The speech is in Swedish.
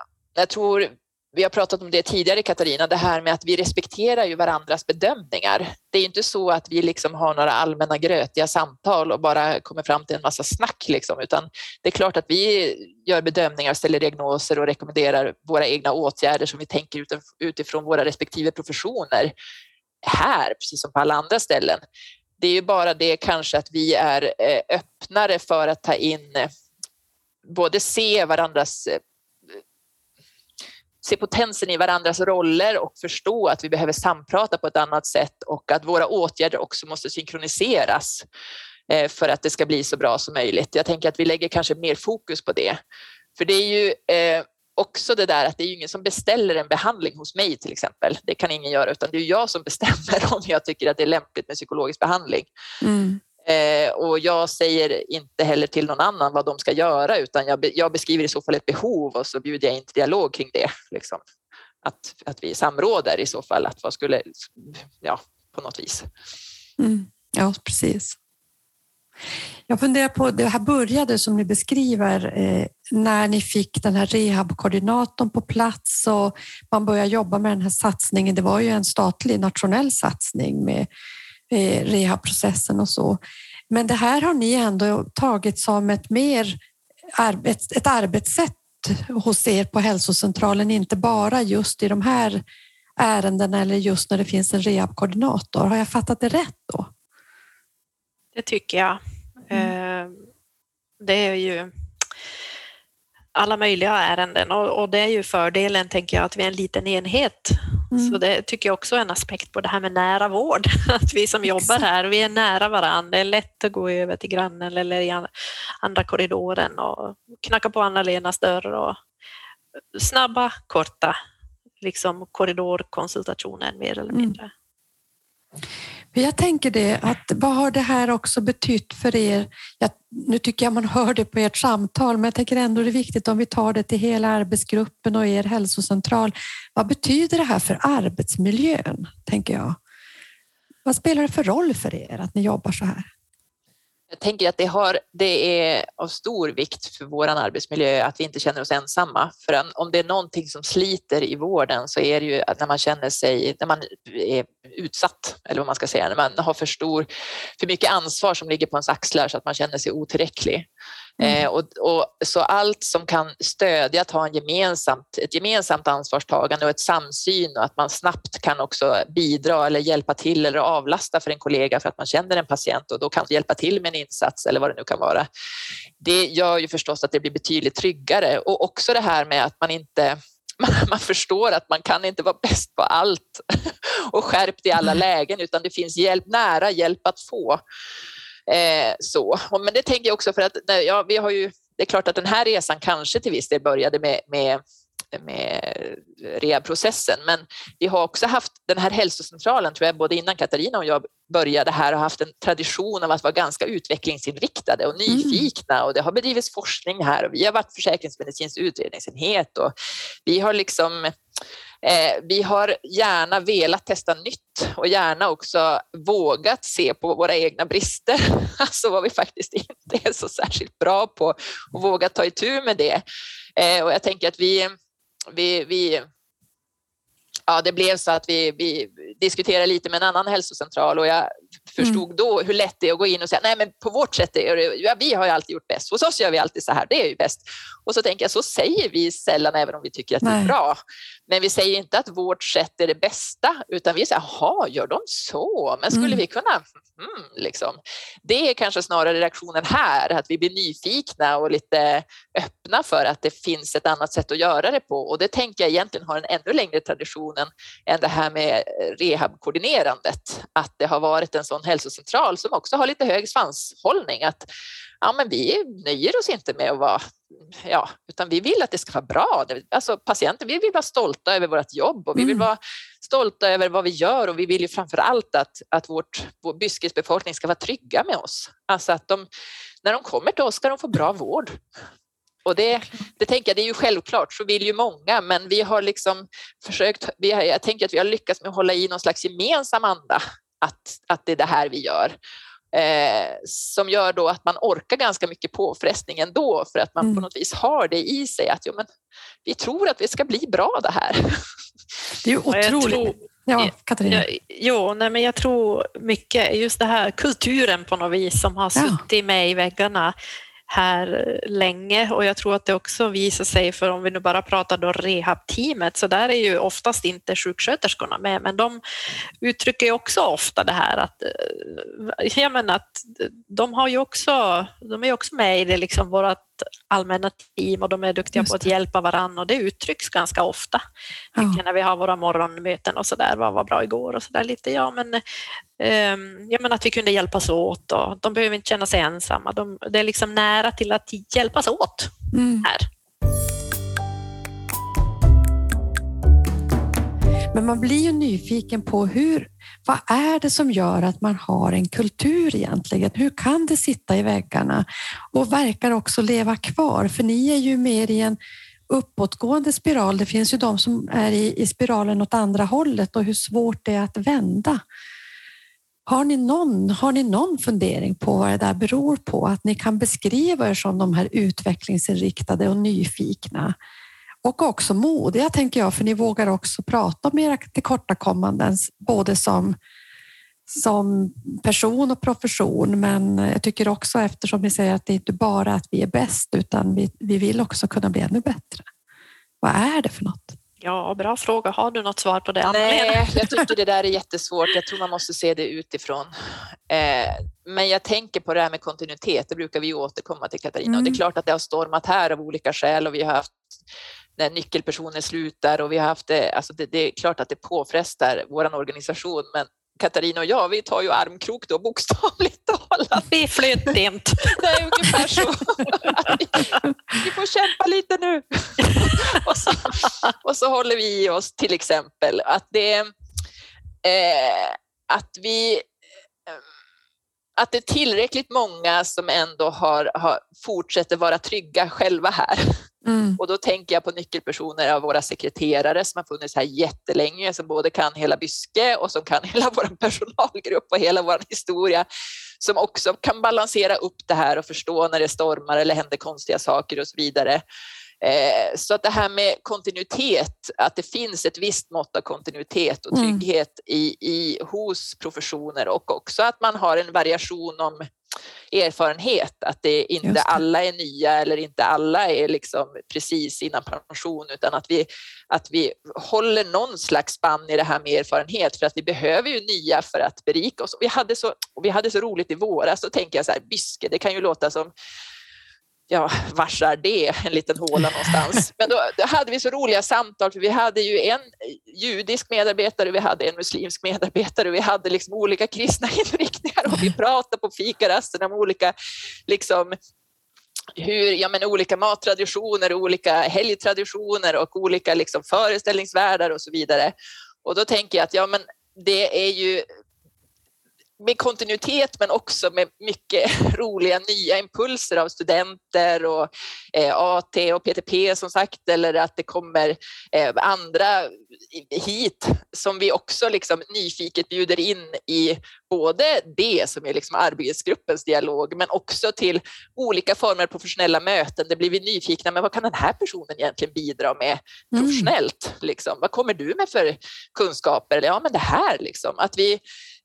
jag tror vi har pratat om det tidigare Katarina, det här med att vi respekterar ju varandras bedömningar. Det är inte så att vi liksom har några allmänna grötiga samtal och bara kommer fram till en massa snack, liksom, utan det är klart att vi gör bedömningar, ställer diagnoser och rekommenderar våra egna åtgärder som vi tänker utifrån våra respektive professioner här, precis som på alla andra ställen. Det är ju bara det kanske att vi är eh, öppnare för att ta in eh, både se varandras eh, se potensen i varandras roller och förstå att vi behöver samprata på ett annat sätt och att våra åtgärder också måste synkroniseras för att det ska bli så bra som möjligt. Jag tänker att vi lägger kanske mer fokus på det. För det är ju också det där att det är ingen som beställer en behandling hos mig till exempel. Det kan ingen göra utan det är jag som bestämmer om jag tycker att det är lämpligt med psykologisk behandling. Mm. Eh, och jag säger inte heller till någon annan vad de ska göra utan jag, jag beskriver i så fall ett behov och så bjuder jag in till dialog kring det. Liksom. Att, att vi samråder i så fall, att vad skulle, ja, på något vis. Mm. Ja, precis. Jag funderar på, det här började som ni beskriver eh, när ni fick den här rehabkoordinatorn på plats och man började jobba med den här satsningen. Det var ju en statlig nationell satsning med eh, rehabprocessen och så. Men det här har ni ändå tagit som ett mer arbets, ett arbetssätt hos er på hälsocentralen, inte bara just i de här ärendena eller just när det finns en rehabkoordinator. Har jag fattat det rätt då? Det tycker jag. Mm. Eh, det är ju alla möjliga ärenden och, det är ju fördelen, tänker jag, att vi är en liten enhet. Mm. Så det tycker jag också är en aspekt på det här med nära vård. Att vi som jobbar här, vi är nära varandra. Det är lätt att gå över till grannen eller i andra korridoren och knacka på Anna-Lenas dörr och snabba, korta liksom korridorkonsultationer mer eller mm. mindre. Mm. Jag tänker det, att vad har det här också betytt för er? Jag, nu tycker jag man hör det på ert samtal, men jag tänker ändå det är viktigt om vi tar det till hela arbetsgruppen och er hälsocentral. Vad betyder det här för arbetsmiljön, tänker jag? Vad spelar det för roll för er att ni jobbar så här? Jag tänker att det, har, det är av stor vikt för vår arbetsmiljö att vi inte känner oss ensamma. För om det är någonting som sliter i vården så är det ju att när man känner sig, när man är utsatt, eller vad man ska säga, när man har för, stor, för mycket ansvar som ligger på ens axlar så att man känner sig otillräcklig. Mm. Eh, och, och, så allt som kan stödja att ha en gemensamt, ett gemensamt ansvarstagande och ett samsyn och att man snabbt kan också bidra eller hjälpa till eller avlasta för en kollega för att man känner en patient och då kan hjälpa till med en insats eller vad det nu kan vara. Det gör ju förstås att det blir betydligt tryggare och också det här med att man inte man, förstår att man kan inte vara bäst på allt och skärpt i alla lägen utan det finns hjälp, nära hjälp att få. Eh, så. Men det tänker jag också för att ja, vi har ju, det är klart att den här resan kanske till viss del började med, med med rehabprocessen. Men vi har också haft den här hälsocentralen, tror jag, både innan Katarina och jag började här, har haft en tradition av att vara ganska utvecklingsinriktade och mm. nyfikna mm. och det har bedrivits forskning här och vi har varit försäkringsmedicinsk utredningsenhet och vi har liksom vi har gärna velat testa nytt och gärna också vågat se på våra egna brister, alltså vad vi faktiskt inte är så särskilt bra på och vågat ta itu med det. Eh, och jag tänker att vi, vi, vi ja, det blev så att vi, vi diskuterade lite med en annan hälsocentral och jag förstod mm. då hur lätt det är att gå in och säga nej men på vårt sätt, är det, ja, vi har ju alltid gjort bäst, hos oss gör vi alltid så här, det är ju bäst. Och så tänker jag, så säger vi sällan även om vi tycker att nej. det är bra. Men vi säger inte att vårt sätt är det bästa utan vi säger, jaha, gör de så? Men skulle mm. vi kunna? Mm, liksom. Det är kanske snarare reaktionen här, att vi blir nyfikna och lite öppna för att det finns ett annat sätt att göra det på och det tänker jag egentligen har en ännu längre tradition än, det här med rehabkoordinerandet. Att det har varit en sån hälsocentral som också har lite hög svanshållning. Att ja, men vi nöjer oss inte med att vara, ja, utan vi vill att det ska vara bra. Alltså patienter, vi vill vara stolta över vårt jobb och vi vill mm. vara stolta över vad vi gör och vi vill ju framför allt att, att vårt, vår Byskes befolkning ska vara trygga med oss. Alltså att de, när de kommer till oss ska de få bra vård. Och det, det tänker jag, det är ju självklart, så vill ju många, men vi har liksom försökt, vi har, jag tänker att vi har lyckats med att hålla i någon slags gemensam anda, att, att det är det här vi gör. Eh, som gör då att man orkar ganska mycket påfrestning ändå för att man mm. på något vis har det i sig att jo, men, vi tror att det ska bli bra det här. Det är ju otroligt. Ja, Katarina. jo, nej, men jag tror mycket just det här kulturen på något vis som har ja. suttit med i väggarna här länge. Och jag tror att det också visar sig, för om vi nu bara pratar då rehabteamet, så där är ju oftast inte sjuksköterskorna med, men de uttrycker ju också ofta det här att, eh, ja, men att de har ju också, de är också med i det liksom vårat allmänna team och de är duktiga på att hjälpa varandra och det uttrycks ganska ofta. Ja. När vi har våra morgonmöten och så där, vad var bra igår och så där lite, ja men, um, ja men att vi kunde hjälpas åt och de behöver inte känna sig ensamma. De, det är liksom nära till att hjälpas åt mm. här. Men man blir ju nyfiken på hur, vad är det som gör att man har en kultur egentligen? Hur kan det sitta i väggarna och verkar också leva kvar? För ni är ju mer i en uppåtgående spiral. Det finns ju de som är i, i spiralen åt andra hållet och hur svårt det är att vända. Har ni, någon, har ni någon fundering på vad det där beror på? Att ni kan beskriva er som de här utvecklingsinriktade och nyfikna och också modiga, tänker jag, för ni vågar också prata om era tillkortakommanden, både som, som person och profession. Men jag tycker också, eftersom ni säger att det inte bara är att vi är bäst, utan vi, vi vill också kunna bli ännu bättre. Vad är det för något? Ja, bra fråga. Har du något svar på det? Nej, jag tycker det där är jättesvårt. Jag tror man måste se det utifrån. Eh, men jag tänker på det här med kontinuitet. Det brukar vi återkomma till Katarina. Mm. Och det är mm. klart att det har stormat här av olika skäl och vi har haft när nyckelpersoner slutar och vi har haft det, alltså det, det är klart att det påfrestar vår organisation, men Katarina och jag, vi tar ju armkrok då bokstavligt talat. Vi flöt inte. Det är ungefär så. Vi får kämpa lite nu. Och så, och så håller vi i oss till exempel att det eh, att vi eh, att det är tillräckligt många som ändå har, har fortsätter vara trygga själva här. Mm. Och då tänker jag på nyckelpersoner av våra sekreterare som har funnits här jättelänge, som både kan hela Byske och som kan hela vår personalgrupp och hela vår historia, som också kan balansera upp det här och förstå när det stormar eller händer konstiga saker och så vidare. Eh, så att det här med kontinuitet, att det finns ett visst mått av kontinuitet och mm. trygghet mm. i, i, hos professioner och också att man har en variation om erfarenhet, att det inte det. alla är nya eller inte alla är liksom precis innan pension utan att vi, att vi håller någon slags spann i det här med erfarenhet för att vi behöver ju nya för att berika oss. Och vi, hade så, vi hade så roligt i våras, så tänker jag så här, Byske, det kan ju låta som ja, vars är det? En liten håla någonstans. Men då, då, hade vi så roliga samtal, för vi hade ju en judisk medarbetare, vi hade en muslimsk medarbetare, vi hade liksom olika kristna inriktningar och vi pratade på fikarasten om olika liksom, hur, ja, men olika mattraditioner, olika helgtraditioner och olika liksom, föreställningsvärldar och så vidare. Och då tänker jag att ja, men det är ju med kontinuitet men också med mycket roliga nya impulser av studenter och eh, AT och PTP som sagt eller att det kommer eh, andra hit som vi också liksom nyfiket bjuder in i både det som är liksom arbetsgruppens dialog men också till olika former av professionella möten. Det blir vi nyfikna, men vad kan den här personen egentligen bidra med mm. professionellt? Mm. Liksom? Vad kommer du med för kunskaper? Ja, men det här liksom. Att vi